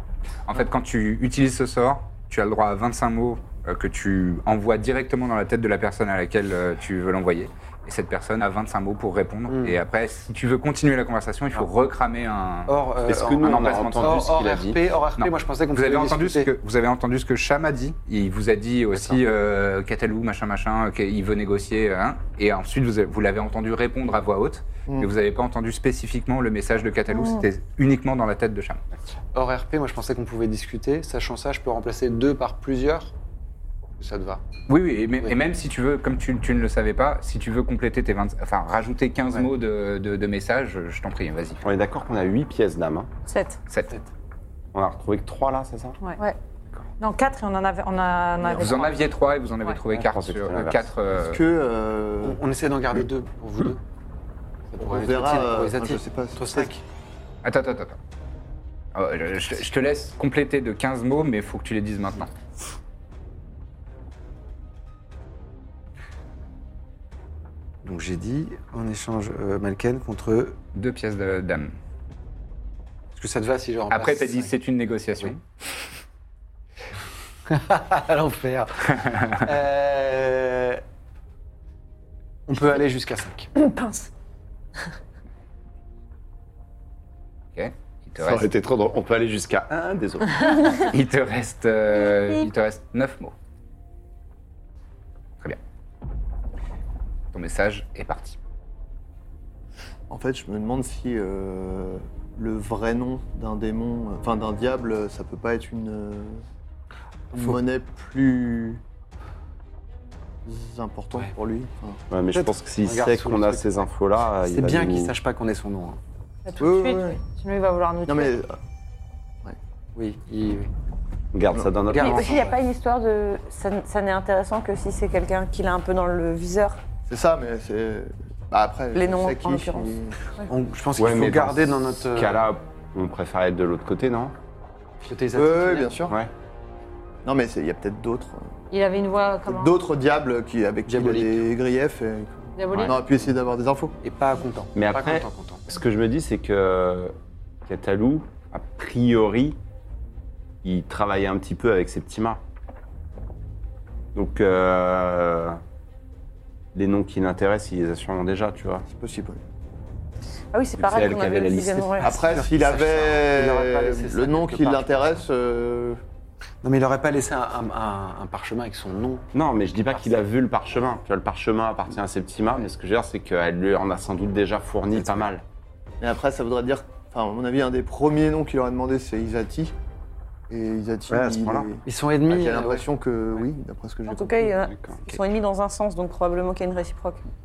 En fait, quand tu utilises ce sort, tu as le droit à 25 mots euh, que tu envoies directement dans la tête de la personne à laquelle euh, tu veux l'envoyer. Et cette personne a 25 mots pour répondre. Et après, si tu veux continuer la conversation, il faut recramer un. Or, euh, Est-ce que en- nous, un on a emplacement de entendu Hors, ce qu'il hors a RP, dit hors RP, Non. moi je pensais qu'on Vous avez, pouvait entendu ce discuter. que, vous avez entendu ce que Cham a dit. Il vous a dit aussi euh, Catalou, machin, machin, qu'il veut négocier. hein. Et ensuite, vous, avez- vous l'avez entendu répondre à voix haute. Mais vous n'avez pas entendu spécifiquement le message de Catalou. C'était uniquement dans la tête de Cham. Hors RP, moi je pensais qu'on pouvait discuter. Sachant ça, je peux remplacer deux par plusieurs. Ça te va. Oui, oui, et, même- Oui. et même si tu veux, comme tu, tu ne le savais pas, si tu veux compléter tes 20, enfin rajouter 15 mots de, de, de message, je- je t'en prie, vas-y. On est d'accord qu'on a 8 pièces d'âme. hein. 7. 7. On a retrouvé que 3 là, c'est ça Ouais. Non, 4 et on en avait. On a, on avait Vous en trois. aviez 3 et vous en avez Ouais. trouvé Ouais, 4 je pensais que sur euh, c'était l'inverse. 4. Est-ce que. euh, On, on essaie d'en garder deux pour vous deux. Ça on pourrait être verra. utile pour euh, les enfin, je attirer. sais pas. Entre cinq. Attends, attends, attends. Ah ouais, je, je te- je te laisse compléter de 15 mots, mais il faut que tu les dises maintenant. Donc j'ai dit, on échange euh, Malken contre. Deux pièces de- d'âme. Est-ce que ça te va si je remplace Après, t'as dit cinq c'est une négociation. À l'enfer. Euh, On peut aller jusqu'à 5. Une pince. Ok. Il te reste, été trop drôle. On peut aller jusqu'à 1, désolé. il te reste, euh, il te reste 9 mots. Très bien. Ton message est parti. En fait, je me demande si euh, le vrai nom d'un démon, euh, enfin d'un diable, ça peut pas être une, euh, une Faut- monnaie plus importante Ouais. pour lui. Enfin, Ouais, mais je Peut-être. pense que s'il Regarde sait sous qu'on le a truc. ces infos-là, il C'est va bien nous- qu'ils sachent pas qu'on est son nom. hein. Pas tout de Ouais, suite, ouais. oui. Sinon, il va vouloir nous tuer. non mais Oui, il- oui. On garde ça dans notre Regarde. Mais aussi, il n'y a pas une histoire de. Ça, n- ça n'est intéressant que si c'est quelqu'un qui l'a un peu dans le viseur. c'est ça, mais c'est. Bah, après, Les je noms, sais qui, en l'occurrence. si- On- je pense Ouais, qu'il mais faut garder dans dans, notre. euh, cas-là, on préfère être de l'autre côté, non côté les Ouais, ouais, attitudes. bien sûr. Ouais. Non mais c'est- il y a peut-être d'autres, euh, Il avait une voix comment d'autres diables qui avec qui il y a Diabolique. des griefs. Et... Diabolique. On aurait pu essayer d'avoir des infos. Et pas content. Mais Pas après- content, content. Ce que je me dis, c'est que Catalou, a priori, il travaillait un petit peu avec ses petits mains. Donc, euh, les noms qui l'intéressent, il les a sûrement déjà, tu vois. C'est possible. oui. Ah oui, c'est C'est pareil elle qu'on qui avait avait la le liste. ciganon, ouais. Après, s'il sache ça, il aurait pas avait laissé ça le nom quelque qui part, je l'intéresse, euh, Non, mais il aurait pas laissé un, un- un- un parchemin avec son nom. Non, mais je dis pas qu'il a vu le parchemin. Tu vois, le parchemin appartient à ses petits mains, mais ce que je veux dire, c'est qu'elle lui en a sans doute déjà fourni pas mal. Mais après, ça voudrait dire, enfin, à mon avis, un des premiers noms qu'il aurait demandé, c'est Isati. Et Isati, Ouais, à ce il point-là. est- Ils sont ennemis. j'ai euh, l'impression que oui, d'après ce que j'ai En tout compris. cas, il y en a- D'accord. ils sont ennemis dans un sens, donc probablement qu'il y a une réciproque.